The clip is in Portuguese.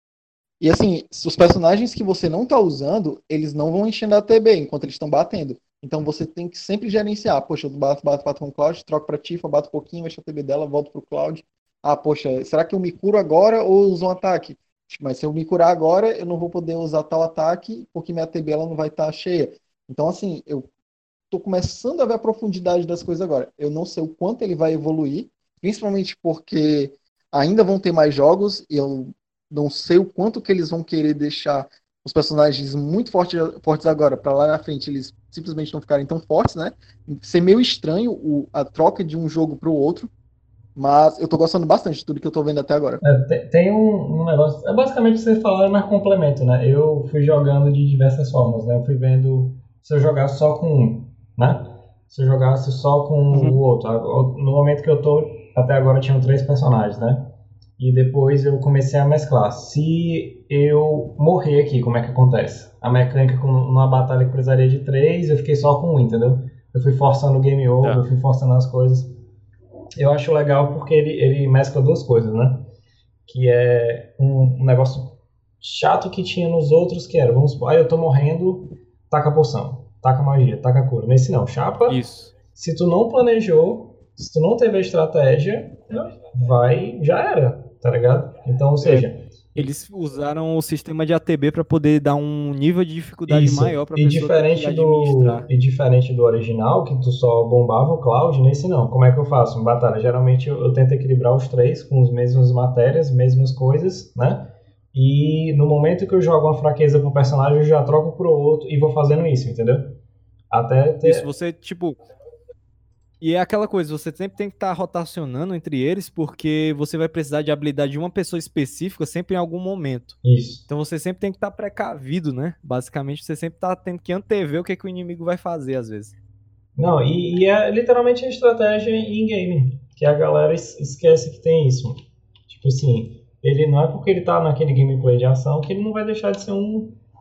E assim, os personagens que você não tá usando, eles não vão enchendo a TB enquanto eles estão batendo. Então você tem que sempre gerenciar. Poxa, eu bato, bato, bato com o Cloud, troco para Tifa, bato um pouquinho, deixo a TB dela, volto pro Cloud. Ah, poxa, será que eu me curo agora ou uso um ataque? Mas se eu me curar agora, eu não vou poder usar tal ataque porque minha TB ela não vai estar tá cheia. Então, assim, eu tô começando a ver a profundidade das coisas agora. Eu não sei o quanto ele vai evoluir, principalmente porque ainda vão ter mais jogos e eu não sei o quanto que eles vão querer deixar os personagens muito fortes, fortes agora, para lá na frente eles simplesmente não ficarem tão fortes, né? Ser meio estranho o, a troca de um jogo para o outro. Mas eu tô gostando bastante de tudo que eu tô vendo até agora. É, tem, tem um, um negócio. É basicamente você falar, mas complemento, né? Eu fui jogando de diversas formas, né? Eu fui vendo se eu jogasse só com um, né? Se eu jogasse só com Uhum. o outro. No momento que eu tô, até agora tinham três personagens, né? E depois eu comecei a mesclar. Se eu morrer aqui, como é que acontece? A mecânica com numa batalha que precisaria de três, eu fiquei só com um, entendeu? Eu fui forçando o game over, Tá. eu fui forçando as coisas. Eu acho legal porque ele, ele mescla duas coisas, né? Que é um, um negócio chato que tinha nos outros, que era, vamos supor, ah, eu tô morrendo, taca a poção, taca a magia, taca a cura. Nesse não, chapa, Isso. se tu não planejou, se tu não teve a estratégia, vai, já era, tá ligado? Então, ou seja, Eles usaram o sistema de ATB pra poder dar um nível de dificuldade Isso. maior pra e pessoa diferente do e diferente do original, que tu só bombava o Cloud, nesse não. Como é que eu faço em batalha? Geralmente eu, eu tento equilibrar os três com as mesmas matérias, mesmas coisas, né? E no momento que eu jogo uma fraqueza com o personagem, eu já troco pro outro e vou fazendo isso, entendeu? Até ter. Isso, você, tipo. E é aquela coisa, você sempre tem que estar rotacionando entre eles, porque você vai precisar de habilidade de uma pessoa específica sempre em algum momento. Isso. Então você sempre tem que estar precavido, né? Basicamente, você sempre tá tendo que antever o que, que o inimigo vai fazer, às vezes. Não, e, e é literalmente a estratégia em game, que a galera es- esquece que tem isso. Tipo assim, ele não é porque ele tá naquele gameplay de ação que ele não vai deixar de ser um,